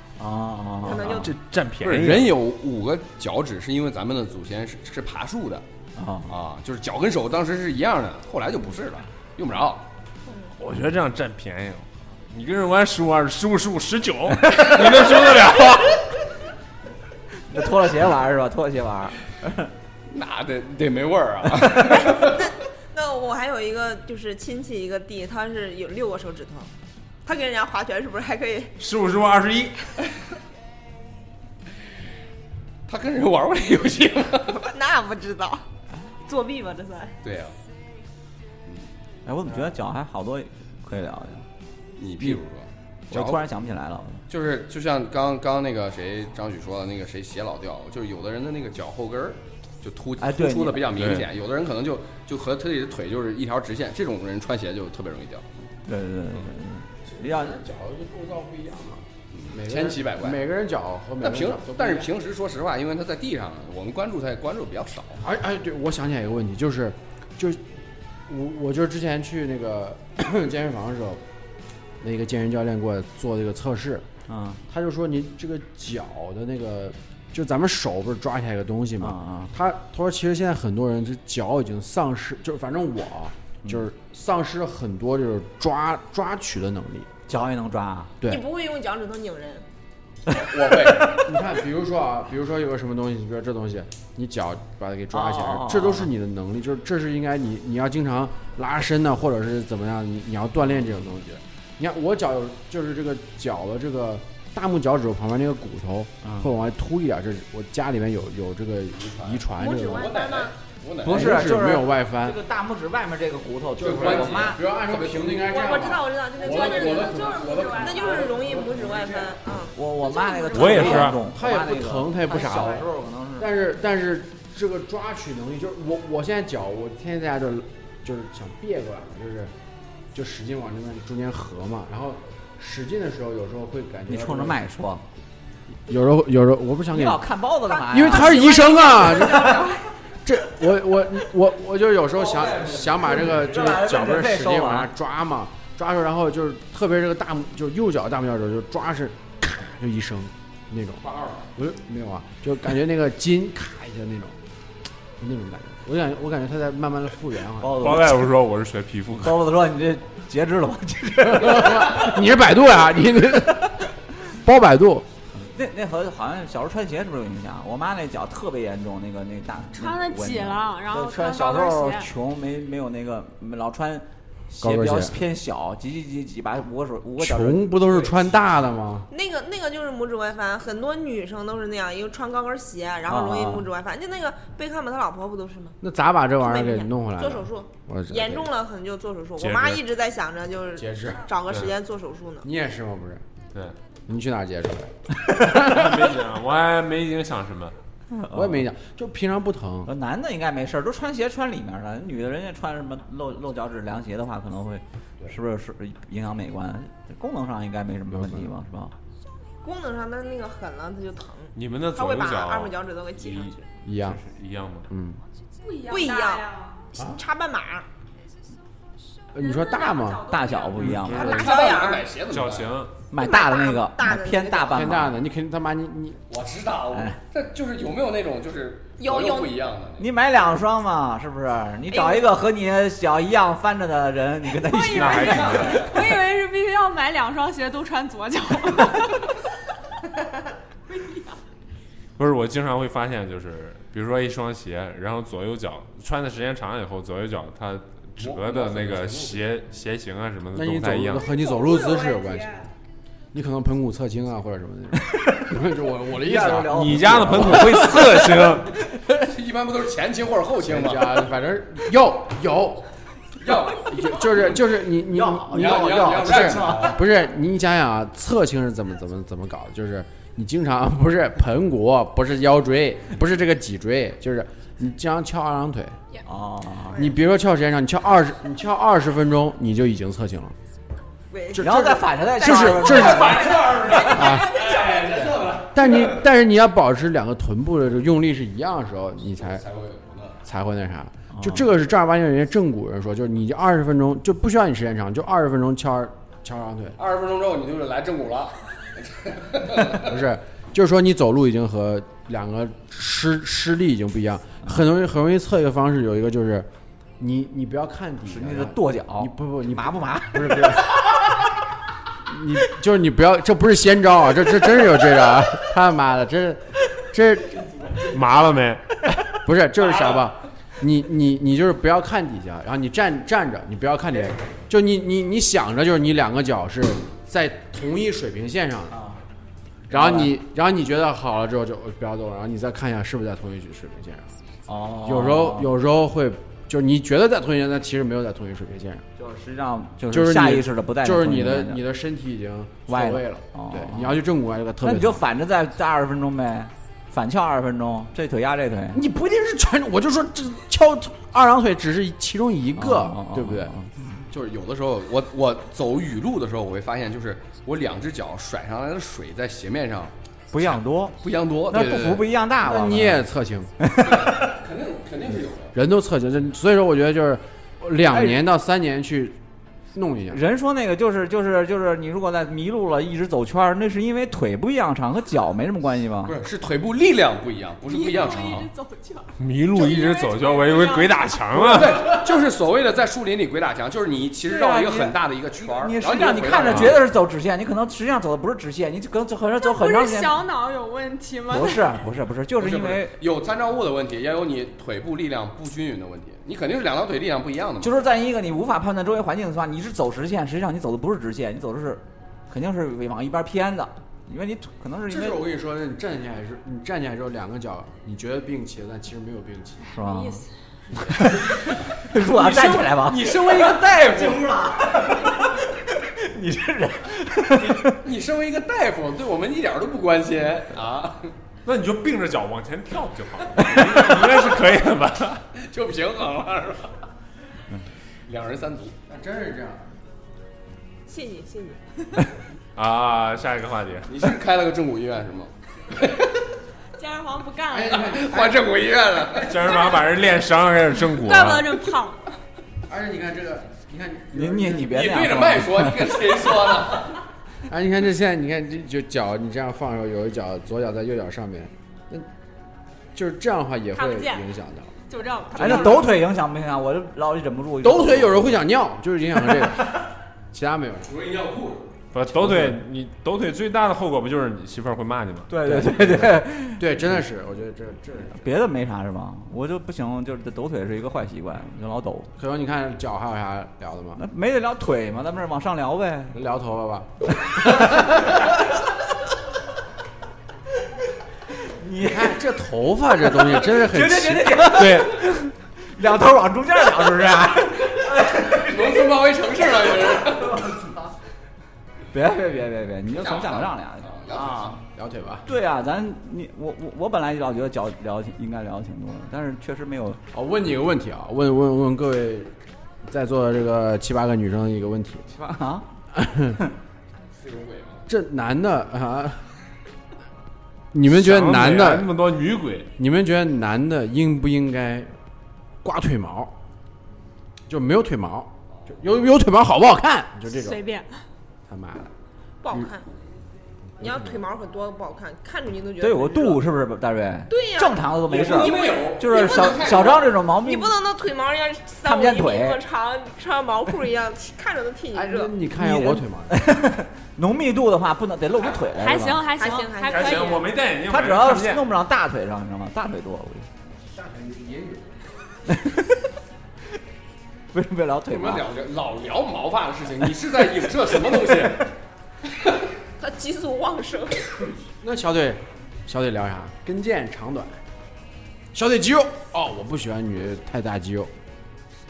啊啊，可能就这占便宜。人有五个脚趾，是因为咱们的祖先是是爬树的啊啊，就是脚跟手当时是一样的，后来就不是了，用不着。我觉得这样占便宜。你跟人玩十五二、十五十五、十九，你能受得了？那脱了鞋玩是吧？脱了鞋玩，那得得没味儿啊！那我还有一个就是亲戚一个弟，他是有六个手指头，他跟人家划拳是不是还可以？十五十五二十一，他跟人玩过这游戏吗？那不知道，作弊吧这算？对呀、哎，我怎么觉得脚还好多可以聊的？你譬如说，我突然想不起来了。就是就像刚刚那个谁张宇说的那个谁鞋老掉，就是有的人的那个脚后跟儿就突突出的比较明显，有的人可能就就和他自己的腿就是一条直线，这种人穿鞋就特别容易掉。对对对对对，要脚的构造不一样嘛，千奇百怪每个人脚和每个人那平但是平时说实话，因为他在地上，我们关注他也关注比较少。哎哎，对，我想起来一个问题，就是，就是我我就是之前去那个 健身房的时候，那个健身教练给我做这个测试，嗯他就说你这个脚的那个，就咱们手不是抓起来一个东西啊嘛，啊，他他说其实现在很多人这脚已经丧失，就是反正我啊就是丧失了很多就是抓抓取的能力。脚也能抓啊。对你，不会用脚趾头拧人？我会，你看，比如说啊，比如说有个什么东西，比如说这东西，你脚把它给抓起来，哦哦哦这都是你的能力，就是这是应该你你要经常拉伸呢，或者是怎么样，你你要锻炼这种东西。你看我脚有就是这个脚的这个大拇脚趾头旁边那个骨头嗯会往外凸一点，这是我家里面有有这个遗传拇指这个东西。外翻吗？我奶奶不是就是没有外翻这，个大拇指外面这个骨头，就是关节我妈比如按说平的应该这样我我知道我知道，就那我的我的就是我的那就是容易拇指外翻，嗯。我我妈那个我也是她也不疼她也不啥小时候可能是但是但是这个抓取能力，就是我我现在脚，我天天在家就就是想别过来嘛，就是就使劲往这边中间合嘛，然后使劲的时候，有时候会感觉你冲着，麦说，有时候有时候我不想给你你老看包子干嘛呀？因为他是医生啊。这我我我我就有时候想想把这个就是脚不是使劲往上抓嘛，抓住，然后就是特别这个大拇就是右脚大拇脚趾就抓是咔就一声那种，不是没有啊，就感觉那个筋咔一下那种那种感觉，我感觉我感觉他在慢慢的复原啊。包子包大夫说我是学皮肤科，包子说你这截肢了吧？你是百度呀、你你包百度，那那好像好像小时候穿鞋是不是有影响？我妈那脚特别严重，那个那大穿的挤了，然后穿小时候。穷，没没有那个老穿鞋比较高跟鞋偏小，挤挤挤挤，把五个手五个脚趾穷不都是穿大的吗？那个那个就是拇指外翻，很多女生都是那样，因为穿高跟鞋，然后容易啊拇指外翻。就那个贝克汉姆他老婆不都是吗？那咋把这玩意儿给弄回来？做手术，严重了可能就做手术。我妈一直在想着就是截肢，找个时间做手术呢。你也是吗？不是，对，你去哪儿截肢的？没想，我还没影响什么。我也没讲，就平常不疼。呃男的应该没事儿，都穿鞋穿里面的。女的人家穿什么露露脚趾凉鞋的话，可能会是不是是影响美观？功能上应该没什么问题吧？是吧？功能上，它那个狠了它就疼，你们的它会把左右脚二拇脚趾都给挤上去，一样，一样吗？嗯，不一样不一样呀差半码。呃你说大吗？大小不一样？大小眼儿？脚型买大的那个，大的偏大半码。偏大的，你肯定他妈你你我知道，这就是有没有那种就是有有不一样的？你买两双嘛，是不是？你找一个和你脚一样翻着的人，你跟他一起那还买。我以为是必须要买两双鞋都穿左脚。不是，我经常会发现，就是比如说一双鞋，然后左右脚穿的时间长了以后，左右脚它折的那个鞋鞋型啊什么的都不太一样路。和你走路姿势有关系。你可能盆骨侧倾啊，或者什么那种。就我我的意思啊，你家的盆骨会侧倾，一般不都是前倾或者后倾吗？家反正有有要就是就是你你要你要要要不是不是你想想啊，侧倾是怎么怎么怎么搞的？就是你经常不是盆骨，不是腰椎，不是这个脊椎，就是你经常翘二郎腿，哦，你别说翘时间长，你翘二十，你翘二十分钟你就已经侧倾了。然后再反着再就是翘这是啊，但你但是你要保持两个臀部的这个用力是一样的时候，你才才会那才会那啥。就这个是正儿八经人家正骨人说，就是你这二十分钟就不需要你时间长，就二十分钟翘二翘二郎腿，二十分钟之后你就是来正骨了。不是，就是说你走路已经和两个施施力已经不一样，很容易很容易测一个方式，有一个就是你你不要看底下，你的跺脚，你不不你麻不麻？不是不是，你就是你不要，这不是先招啊，这这真是有这招啊！他妈的，这这麻了没？不是就是啥吧？你你你就是不要看底下，然后你站站着，你不要看底下，就你你你想着就是你两个脚是在同一水平线上的，啊，然后你然后你觉得好了之后就不要动，然后你再看一下是不是在同一水平线上。哦，有时候有时候会，就是你觉得在同一线，但其实没有在同一水平线上。就是实际上就就是下意识的不在，就是你的你的身体已经错歪了位了，哦对，你要去正骨啊，这个特别疼。那你就反着再再二十分钟呗，反翘二十分钟，这腿压这腿，你不一定是全，我就说这翘二郎腿只是其中一个，哦对不对？？就是有的时候，我我走雨路的时候，我会发现，就是我两只脚甩上来的水在鞋面上不一样多，不一样多，那对对对步幅不一样大吧？那你也侧倾，肯定肯定是有的。人都侧倾，所以说我觉得就是两哎年到三年去弄一下。人说那个就是就是就是你如果在迷路了，一直走圈儿，那是因为腿不一样长，和脚没什么关系吗不？是，是腿部力量不一样，不是不一样长。走圈儿迷路一直走圈，我以为鬼打墙了。对，就是所谓的在树林里鬼打墙，就是你其实绕了一个很大的一个圈儿，你然后实际上你看着觉得是走直线，你可能实际上走的不是直线，你可能走可能走很长时间。小脑有问题吗？不是不是不是，就是因为有参照物的问题，也有你腿部力量不均匀的问题。你肯定是两条腿力量不一样的嘛。就是在一个你无法判断周围环境的情况下，你是走直线，实际上你走的不是直线，你走的是肯定是往一边偏的，因为你腿可能是这因为是我跟你说，你站起来是，你站起来之后两个脚你觉得并齐了，但其实没有并齐。是吧意？思我要站起来吧？你身为一个大夫，你这人 你身为一个大夫，对我们一点儿都不关心啊，那你就并着脚往前跳就好了，应该是可以的吧？就平衡了是吧？两人三足，那真是这样。谢你谢你，啊，下一个话题，你是开了个正骨医院是吗？健身房不干哎，了，你看，换正骨医院了。健身房把人练伤了，开始正骨怪不得。这么胖。而且你看这个，你看你你你别你对着麦说，你跟谁说呢？哎，你看这现在，你看这就脚你这样放的时候，有一脚左脚在右脚上面，那就是这样的话也会看不见影响到。就这样。哎，那抖腿影响不影响？我就老忍不住抖腿有时候会想尿，就是影响到这个，其他没有。容易尿裤子。不，抖腿，你抖腿最大的后果不就是你媳妇儿会骂你吗？对对对对，对，真的是，我觉得这这是。别的没啥是吧？我就不行，就是抖腿是一个坏习惯，就老抖。可能你看脚还有啥聊的吗？那没得聊腿吗？咱们这往上聊呗。聊头发吧。你看这头发这东西真是很奇停停停！对，两头往中间聊是不是？农村包围城市了，这是。别别别别别，你就从讲上聊啊。聊腿吧。对啊，咱你我我我本来老觉得脚聊挺应该聊的挺多的，但是确实没有。我问你一个问题啊，问问问各位在座的这个七八个女生一个问题：啊，四种鬼吗？这男的啊，你们觉得男的，那么多女鬼，你们觉得男的应不应该刮腿毛？就没有腿毛，有有腿毛好不好看？就这种随，便，他妈的，不好看。你要腿毛很多不好看，看着你都觉得得有个度，是不是大瑞？对呀正常的都没事儿你。没有，就是小小张这种毛病你不，能那腿毛要 三厘米不见腿那么长，穿毛裤一样，看着都替你哎，热那。你看一下我腿毛，浓密度的话不能得露出腿来。还行还行还行还可以。还行，我没戴眼镜，他只要弄不上大腿上，你知道吗？大腿多，我也有。为什么要聊腿毛？我们聊着老聊毛发的事情，你是在影射什么东西？他激素旺盛，那小腿，小腿聊啥？跟腱长短，小腿肌肉。哦，我不喜欢女的太大肌肉，